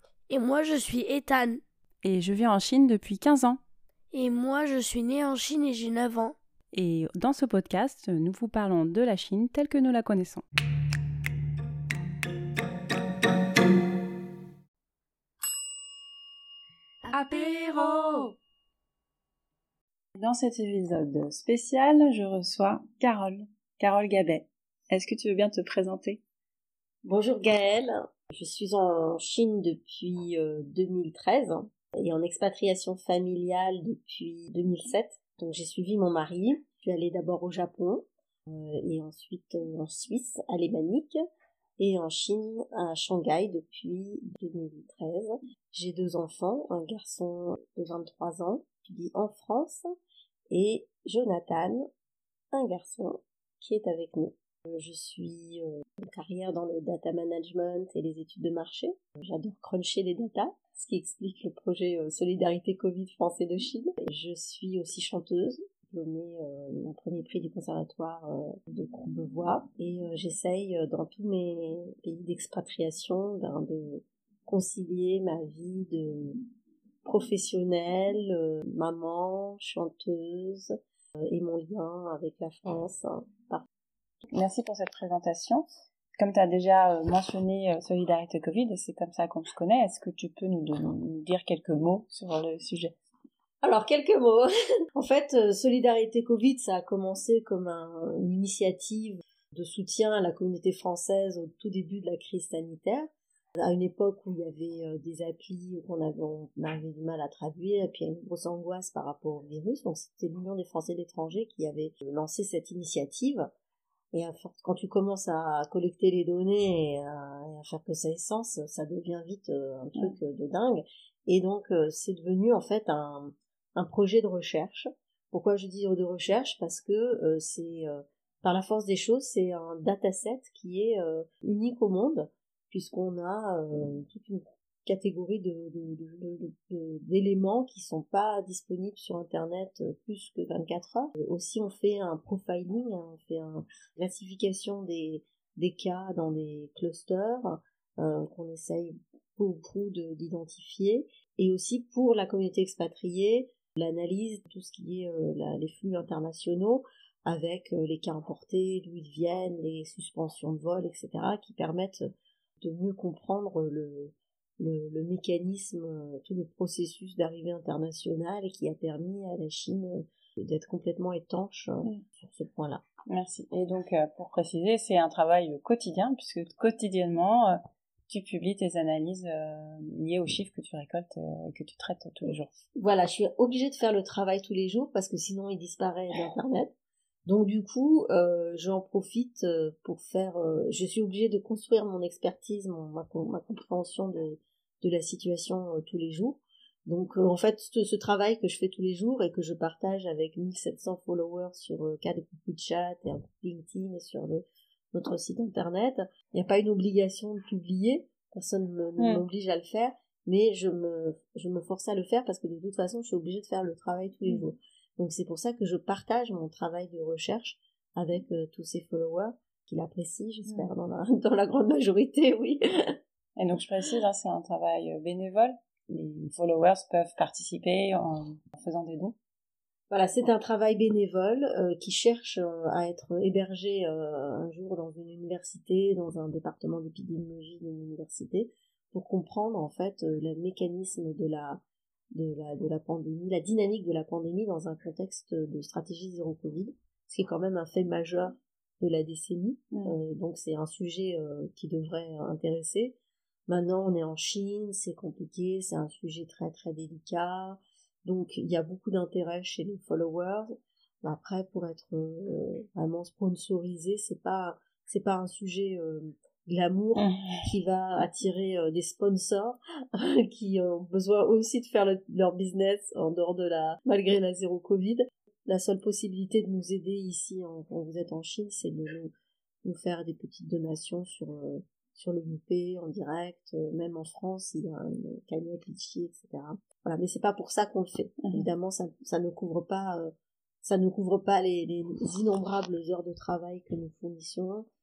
Et moi je suis Ethan. Et je vis en Chine depuis 15 ans. Et moi je suis né en Chine et j'ai 9 ans. Et dans ce podcast, nous vous parlons de la Chine telle que nous la connaissons. Apéro Dans cet épisode spécial, je reçois Carole. Carole Gabet. Est-ce que tu veux bien te présenter? Bonjour Gaëlle, je suis en Chine depuis 2013 euh, et en expatriation familiale depuis 2007. Donc j'ai suivi mon mari, je suis allée d'abord au Japon euh, et ensuite euh, en Suisse, à Lémanique et en Chine, à Shanghai depuis 2013. J'ai deux enfants, un garçon de 23 ans qui vit en France et Jonathan, un garçon qui est avec nous. Euh, je suis euh, en carrière dans le data management et les études de marché. J'adore cruncher les data, ce qui explique le projet euh, Solidarité Covid français de Chine. Je suis aussi chanteuse, diplômée mon premier prix du conservatoire de Courbevoie et j'essaye dans tous mes pays d'expatriation ben, de concilier ma vie de professionnelle, maman, chanteuse, et mon lien avec la France. Hein, Merci pour cette présentation. Comme tu as déjà euh, mentionné euh, Solidarité Covid, c'est comme ça qu'on se connaît, est-ce que tu peux nous, dire quelques mots sur le sujet? Alors quelques mots. en fait, euh, Solidarité Covid, ça a commencé comme une initiative de soutien à la communauté française au tout début de la crise sanitaire à une époque où il y avait des applis qu'on avait, on avait du mal à traduire, et puis il y a une grosse angoisse par rapport au virus. Donc c'était l'Union des Français d'étrangers qui avait lancé cette initiative. Et quand tu commences à collecter les données et à, faire que ça ait sens, ça devient vite euh, un truc de dingue. Et donc euh, c'est devenu en fait un, un projet de recherche. Pourquoi je dis de recherche? Parce que c'est par la force des choses, c'est un dataset qui est unique au monde puisqu'on a euh, toute une catégorie de, d'éléments qui sont pas disponibles sur internet euh, plus que 24 heures. Euh, aussi on fait un profiling, hein, on fait une classification des, des cas dans des clusters qu'on essaye beaucoup d'identifier et aussi pour la communauté expatriée l'analyse de tout ce qui est les flux internationaux avec les cas importés, d'où ils viennent, les suspensions de vol, etc., qui permettent de mieux comprendre le, le, mécanisme, euh, tout le processus d'arrivée internationale qui a permis à la Chine euh, d'être complètement étanche euh, mm. sur ce point-là. Merci. Et donc, pour préciser, c'est un travail quotidien, puisque quotidiennement, tu publies tes analyses liées aux chiffres que tu récoltes et que tu traites tous les jours. Voilà, je suis obligée de faire le travail tous les jours parce que sinon il disparaît d'Internet. Donc du coup, euh, j'en profite pour faire. Je suis obligée de construire mon expertise, mon, ma, compréhension de, de la situation tous les jours. Donc en fait, ce, travail que je fais tous les jours et que je partage avec 1700 followers sur quatre groupes de chat et un LinkedIn et sur le, notre site internet, il n'y a pas une obligation de publier, personne ne m'oblige à le faire, mais je me, je me force à le faire parce que de toute façon, je suis obligée de faire le travail tous les jours. Donc c'est pour ça que je partage mon travail de recherche avec euh, tous ces followers qui l'apprécient, j'espère, dans, la, dans la grande majorité, oui. Et donc je précise, hein, c'est un travail euh, bénévole. Les followers peuvent participer en, faisant des dons. Voilà, c'est un travail bénévole euh, qui cherche à être hébergé un jour dans une université, dans un département d'épidémiologie d'une université, pour comprendre en fait le mécanisme de la de la, de la pandémie, la dynamique de la pandémie dans un contexte de stratégie zéro Covid, ce qui est quand même un fait majeur de la décennie. Mm. Euh, donc c'est un sujet euh, qui devrait intéresser. Maintenant on est en Chine, c'est compliqué, c'est un sujet très très délicat. Donc il y a beaucoup d'intérêt chez les followers. Après pour être euh, vraiment sponsorisé, c'est pas c'est pas un sujet glamour mmh. qui va attirer euh, des sponsors qui ont besoin aussi de faire leur business en dehors de la malgré la zéro covid la seule possibilité de nous aider ici quand vous êtes en Chine c'est de nous, faire des petites donations sur euh, sur le UP en direct euh, même en France il y a une cagnotte Litchi etc voilà mais c'est pas pour ça qu'on le fait mmh. évidemment ça ça ne couvre pas ça ne couvre pas les, les innombrables heures de travail que nous fournissions.